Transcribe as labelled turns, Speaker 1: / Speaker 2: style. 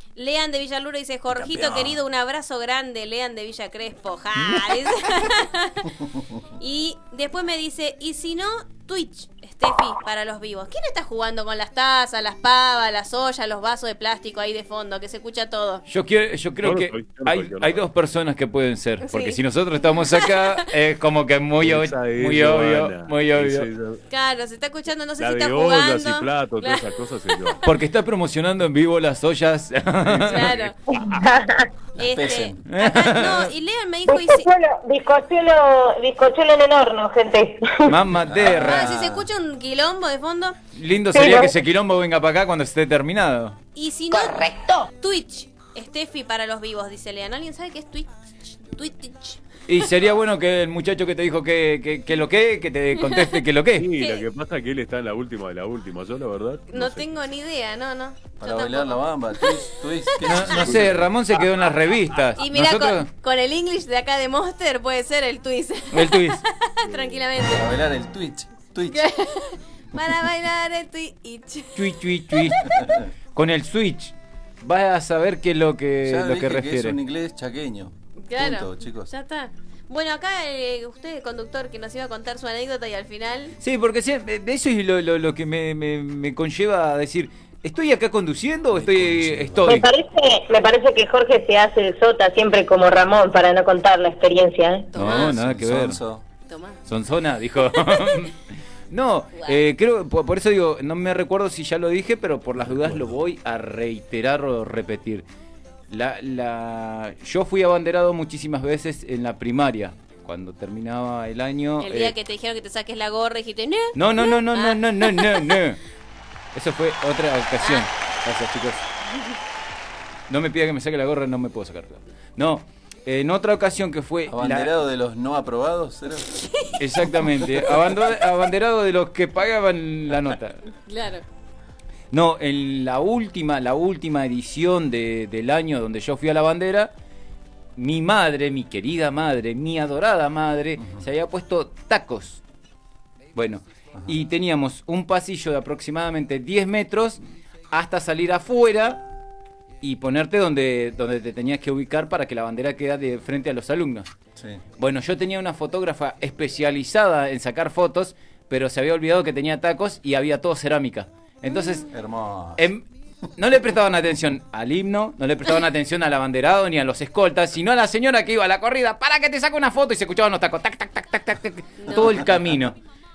Speaker 1: Lean de Villaluro dice, Jorgito
Speaker 2: Campeón.
Speaker 1: querido, un abrazo grande, Lean de Villa Crespo. Ja, dice. y después me dice, y si no, Twitch, Steffi, para los vivos. ¿Quién está jugando con las tazas, las pavas, las ollas, los vasos de plástico ahí de fondo, que se escucha todo?
Speaker 3: Yo, quiero, yo creo
Speaker 4: Yo no
Speaker 3: que
Speaker 4: soy, yo no soy,
Speaker 3: hay,
Speaker 4: yo no
Speaker 3: hay
Speaker 4: soy.
Speaker 3: dos personas que pueden ser, porque
Speaker 1: Sí.
Speaker 3: si nosotros estamos acá, es como que muy, ob-
Speaker 4: Esa es,
Speaker 3: muy obvio,
Speaker 4: Joana.
Speaker 3: muy
Speaker 4: Esa
Speaker 3: obvio.
Speaker 4: es
Speaker 1: Claro, se está escuchando, no sé
Speaker 4: la
Speaker 1: si está
Speaker 4: de ollas
Speaker 1: jugando.
Speaker 4: y platos, todas esas
Speaker 1: Claro.
Speaker 4: cosas, señor.
Speaker 3: Porque está promocionando en vivo las ollas.
Speaker 1: Claro. Este,
Speaker 2: Pesen.
Speaker 1: acá- no, y Lean me dijo, y si-
Speaker 5: Bizcochuelo, bizcochuelo, bizcochuelo en el horno, gente.
Speaker 3: Mamá
Speaker 1: Ah,
Speaker 3: terra.
Speaker 1: si se escucha un quilombo de fondo.
Speaker 3: Lindo
Speaker 5: Pero-
Speaker 3: sería que ese quilombo venga para acá cuando esté terminado.
Speaker 1: Y si no, Correcto. Twitch, Steffi para los vivos, dice Lean. ¿Alguien sabe qué es Twitch? Twitch.
Speaker 3: Y sería bueno que el muchacho que te dijo que, que, que lo que, que te conteste que lo que.
Speaker 4: Sí,
Speaker 1: ¿Qué?
Speaker 4: lo que pasa es que él está en la última de la última. Yo, la verdad.
Speaker 1: No tengo ni idea, no, no.
Speaker 2: Para
Speaker 1: Yo
Speaker 2: bailar la
Speaker 1: tampoco.
Speaker 2: bamba, twist, twist. ¿qué es eso?
Speaker 3: No, no sé, Ramón se quedó en las revistas.
Speaker 1: Y mira,
Speaker 3: Nosotros,
Speaker 1: con, con el English de acá de Monster puede ser el twist.
Speaker 3: el twist.
Speaker 2: Para
Speaker 1: Tranquilamente.
Speaker 2: bailar el Twitch, Twitch.
Speaker 1: Para bailar el Twitch.
Speaker 3: Chui, chui, chui. Con el switch. Vas a saber qué es lo que, Eh,
Speaker 2: Ya
Speaker 3: lo que
Speaker 2: dije que, es
Speaker 3: refiere.
Speaker 2: un inglés chaqueño.
Speaker 1: Claro.
Speaker 2: Punto, chicos.
Speaker 1: Ya está. Bueno, acá eh, usted, conductor, que nos iba a contar su anécdota y al final.
Speaker 3: Sí, porque siempre- de eso es lo, lo- lo que me, me- me conlleva a decir, ¿estoy acá conduciendo o estoy,
Speaker 5: Me
Speaker 3: estoy?
Speaker 5: parece, me parece que Jorge se hace el sota siempre como Ramón para no contar la experiencia. ¿eh?
Speaker 3: No, nada que ver.
Speaker 2: Sonso.
Speaker 1: Tomás.
Speaker 3: Sonsona, dijo. No, eh, creo, por, por eso digo, no me recuerdo si ya lo dije, pero por las dudas lo voy a reiterar o repetir. La, la- yo fui abanderado muchísimas veces en la primaria, cuando terminaba el año.
Speaker 1: El día
Speaker 3: eh,
Speaker 1: que te dijeron que te saques la gorra, dijiste, no.
Speaker 3: No, no, no, no, no, no, no, no, no. Eso fue otra ocasión. Gracias, chicos. No me pida que me saque la gorra, no me puedo sacar. No, en otra ocasión que fue... Eh, la-
Speaker 2: Abanderado de los no aprobados, ¿era?
Speaker 3: Exactamente, abando- abanderado de los que pagaban la nota.
Speaker 1: Claro.
Speaker 3: No, en la última, la última edición de- del año donde yo fui a la bandera, mi madre, mi querida madre, mi adorada madre, se había puesto tacos. Bueno, y teníamos un pasillo de aproximadamente 10 metros hasta salir afuera y ponerte donde, donde te tenías que ubicar para que la bandera quede de frente a los alumnos.
Speaker 2: Sí.
Speaker 3: Bueno, yo tenía una fotógrafa especializada en sacar fotos, pero se había olvidado que tenía tacos y había todo cerámica. Entonces,
Speaker 2: Hermoso.
Speaker 3: em, no le prestaban atención al himno, no le prestaban atención al abanderado ni a los escoltas, sino a la señora que iba a la corrida para que te saque una foto y se escuchaban los tacos, tac, tac, tac, tac, tac, tac,
Speaker 1: No.
Speaker 3: todo el camino.